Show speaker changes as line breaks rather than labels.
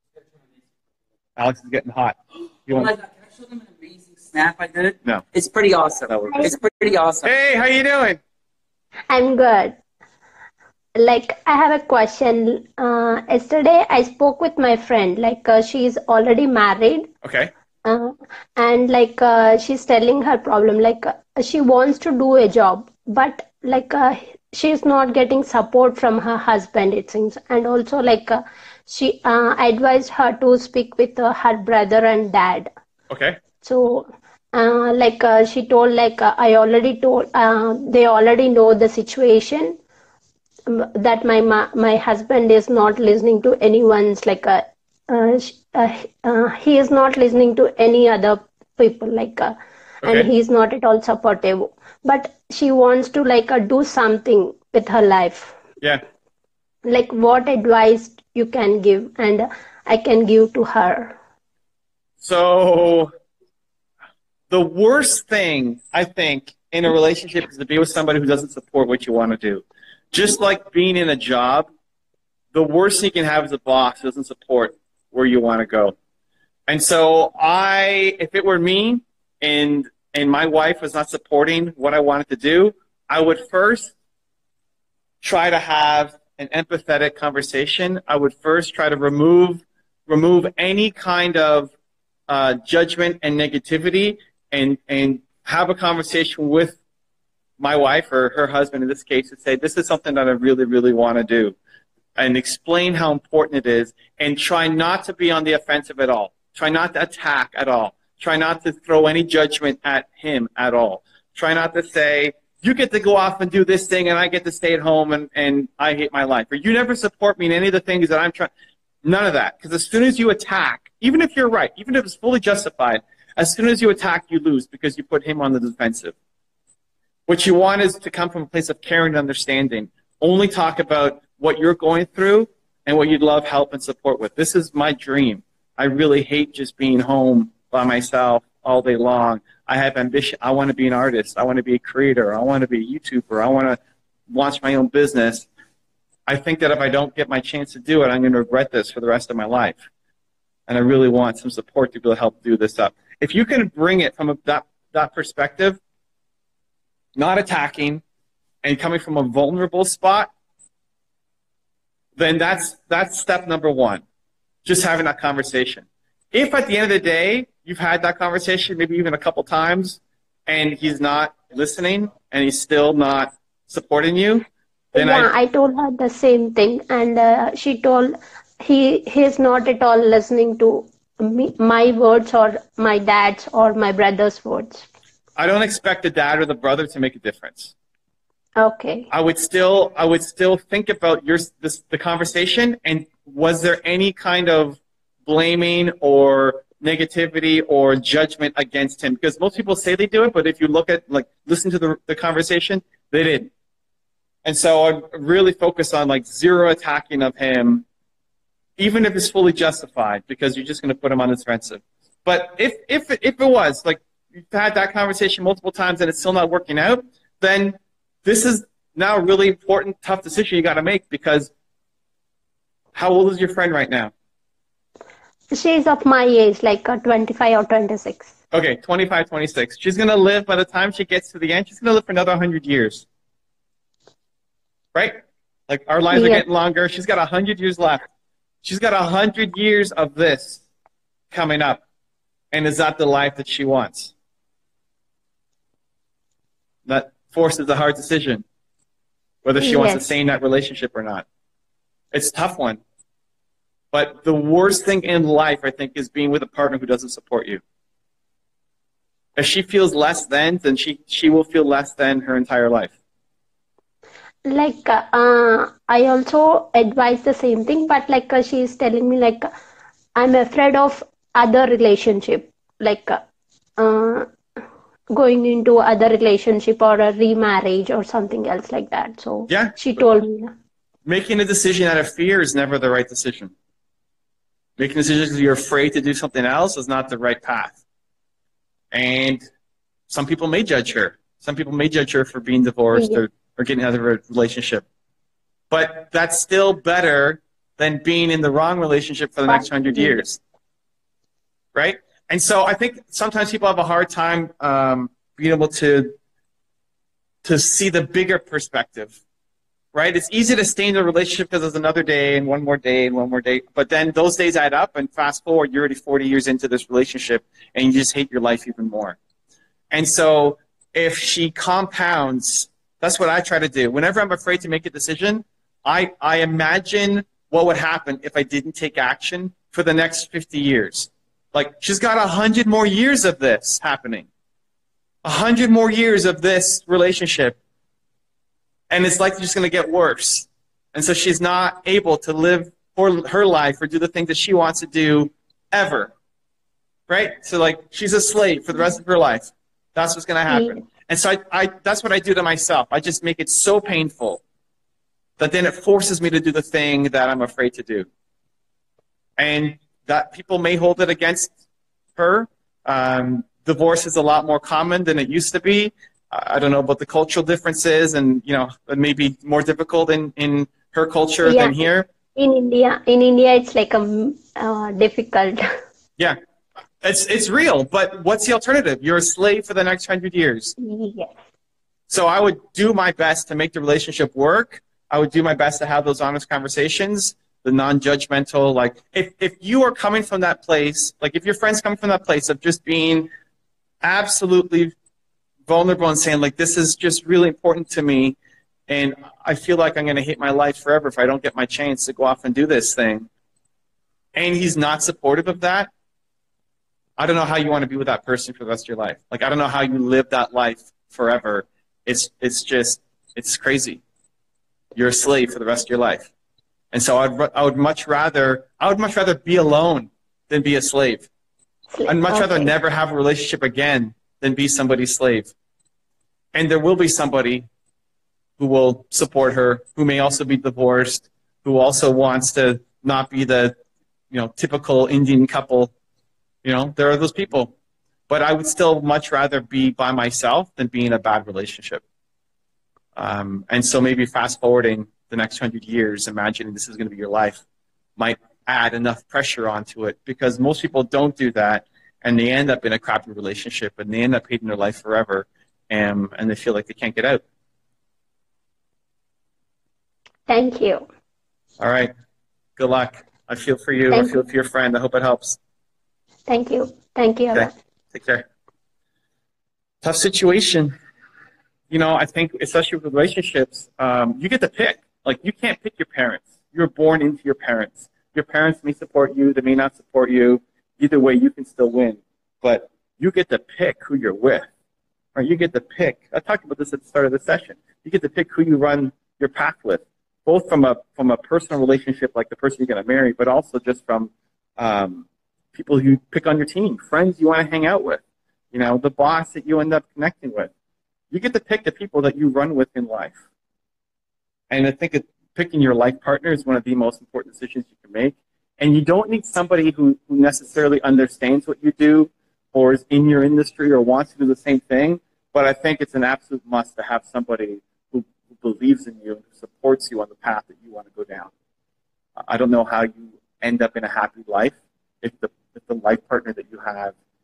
Alex is getting hot. You
Oh
want?
my god, can I show them an amazing snap I did?
No.
It's pretty awesome. It's pretty awesome.
Hey, how you doing?
I'm good. Like, I have a question. Uh, yesterday, I spoke with my friend. Like, uh, she's already married,
Okay.
uh, and like, uh, she's telling her problem. Like, uh, she wants to do a job, but like, uh, she's not getting support from her husband, it seems. And also, like, uh, she uh, advised her to speak with uh, her brother and dad.
Okay.
So, uh, like uh, she told, like uh, I already told, uh, they already know the situation um, that my ma- my husband is not listening to anyone's like uh, uh, uh, uh, he is not listening to any other people like uh, and he's not at all supportive. But she wants to like uh, do something with her life.
Yeah.
Like what advice you can give and I can give to her.
So, the worst thing I think in a relationship is to be with somebody who doesn't support what you want to do. Just like being in a job, the worst thing you can have is a boss who doesn't support where you want to go. And so, I, if it were me and and my wife was not supporting what I wanted to do, I would first try to have an empathetic conversation. I would first try to remove remove any kind of uh, judgment and negativity and and have a conversation with my wife or her husband in this case and say this is something that I really really want to do and explain how important it is and try not to be on the offensive at all try not to attack at all try not to throw any judgment at him at all try not to say you get to go off and do this thing and I get to stay at home and, and I hate my life or you never support me in any of the things that I'm trying None of that. Because as soon as you attack, even if you're right, even if it's fully justified, as soon as you attack, you lose because you put him on the defensive. What you want is to come from a place of caring and understanding. Only talk about what you're going through and what you'd love help and support with. This is my dream. I really hate just being home by myself all day long. I have ambition. I want to be an artist. I want to be a creator. I want to be a YouTuber. I want to launch my own business. I think that if I don't get my chance to do it, I'm going to regret this for the rest of my life. And I really want some support to be able to help do this up. If you can bring it from a, that, that perspective, not attacking and coming from a vulnerable spot, then that's, that's step number one. Just having that conversation. If at the end of the day, you've had that conversation, maybe even a couple times, and he's not listening and he's still not supporting you, then
yeah,
I,
I told her the same thing, and uh, she told he he's not at all listening to me, my words or my dad's or my brother's words.
I don't expect the dad or the brother to make a difference.
Okay.
I would still I would still think about your this the conversation and was there any kind of blaming or negativity or judgment against him. Because most people say they do it but if you look at like listen to the, the conversation they didn't. And so I really focus on like zero attacking of him even if it's fully justified because you're just going to put him on the defensive. But if if if it was like you've had that conversation multiple times and it's still not working out then this is now a really important, tough decision you got to make because how old is your friend right now?
She's of my age, like uh, 25 or 26.
Okay, 25, 26. She's going to live, by the time she gets to the end, she's going to live for another 100 years. Right? Like our lives are getting longer. She's got 100 years left. She's got 100 years of this coming up. And is that the life that she wants? That forces a hard decision whether she wants to stay in that relationship or not. It's a tough one. But the worst thing in life, I think, is being with a partner who doesn't support you. If she feels less than, then she, she will feel less than her entire life.
Like, uh, I also advise the same thing, but like uh, she's telling me, like, I'm afraid of other relationship, like uh, going into other relationship or a remarriage or something else like that. So
Yeah.
she told me.
Making a decision out of fear is never the right decision. Making decisions because you're afraid to do something else is not the right path. And some people may judge her. Some people may judge her for being divorced or or getting out of a relationship. But that's still better than being in the wrong relationship for the next hundred years. Right? And so I think sometimes people have a hard time um, being able to to see the bigger perspective. Right? It's easy to stay in the relationship because there's another day and one more day and one more day. But then those days add up and fast forward, you're already 40 years into this relationship and you just hate your life even more. And so if she compounds, that's what I try to do. Whenever I'm afraid to make a decision, I, I imagine what would happen if I didn't take action for the next 50 years. Like, she's got a hundred more years of this happening. A hundred more years of this relationship. And it's like just going to get worse. And so she's not able to live for her life or do the things that she wants to do ever. Right? So, like, she's a slave for the rest of her life. That's what's going to happen. And so I, I, that's what I do to myself. I just make it so painful that then it forces me to do the thing that I'm afraid to do. And that people may hold it against her. Um, divorce is a lot more common than it used to be. I don't know about the cultural differences, and you know, it may be more difficult in in her culture
Yeah.
than here.
In India, in India, it's like a uh, difficult.
Yeah, it's it's real. But what's the alternative? You're a slave for the next hundred years.
yes.
So I would do my best to make the relationship work. I would do my best to have those honest conversations, the non-judgmental. Like if, if you are coming from that place, like if your friends come from that place of just being absolutely vulnerable and saying like this is just really important to me, and I feel like I'm going to hate my life forever if I don't get my chance to go off and do this thing, and he's not supportive of that. I don't know how you want to be with that person for the rest of your life. Like I don't know how you live that life forever. It's it's just it's crazy. You're a slave for the rest of your life. And so I'd, I would much rather I would much rather be alone than be a slave. I'd much rather never have a relationship again than be somebody's slave. And there will be somebody who will support her, who may also be divorced, who also wants to not be the, you know, typical Indian couple. You know, there are those people. But I would still much rather be by myself than be in a bad relationship. Um, and so maybe fast forwarding the next hundred years, imagining this is going to be your life, might add enough pressure onto it because most people don't do that and they end up in a crappy relationship and they end up hating their life forever and, and they feel like they can't get out.
Thank you.
All right. Good luck. I feel for you.
Thank
I feel for your friend. I hope it helps.
Thank you. Thank you.
Okay. Take care. Tough situation. You know, I think, especially with relationships, um, you get to pick. Like, you can't pick your parents. You're born into your parents. Your parents may support you, they may not support you. Either way, you can still win. But you get to pick who you're with. Right? You get to pick. I talked about this at the start of the session. You get to pick who you run your path with, both from a from a personal relationship, like the person you're going to marry, but also just from um, people you pick on your team, friends you want to hang out with, you know, the boss that you end up connecting with. You get to pick the people that you run with in life. And I think picking your life partner is one of the most important decisions you can make. And you don't need somebody who, who necessarily understands what you do or is in your industry or wants to do the same thing. But I think it's an absolute must to have somebody who, who believes in you and who supports you on the path that you want to go down. I don't know how you end up in a happy life if the, if the life partner that you have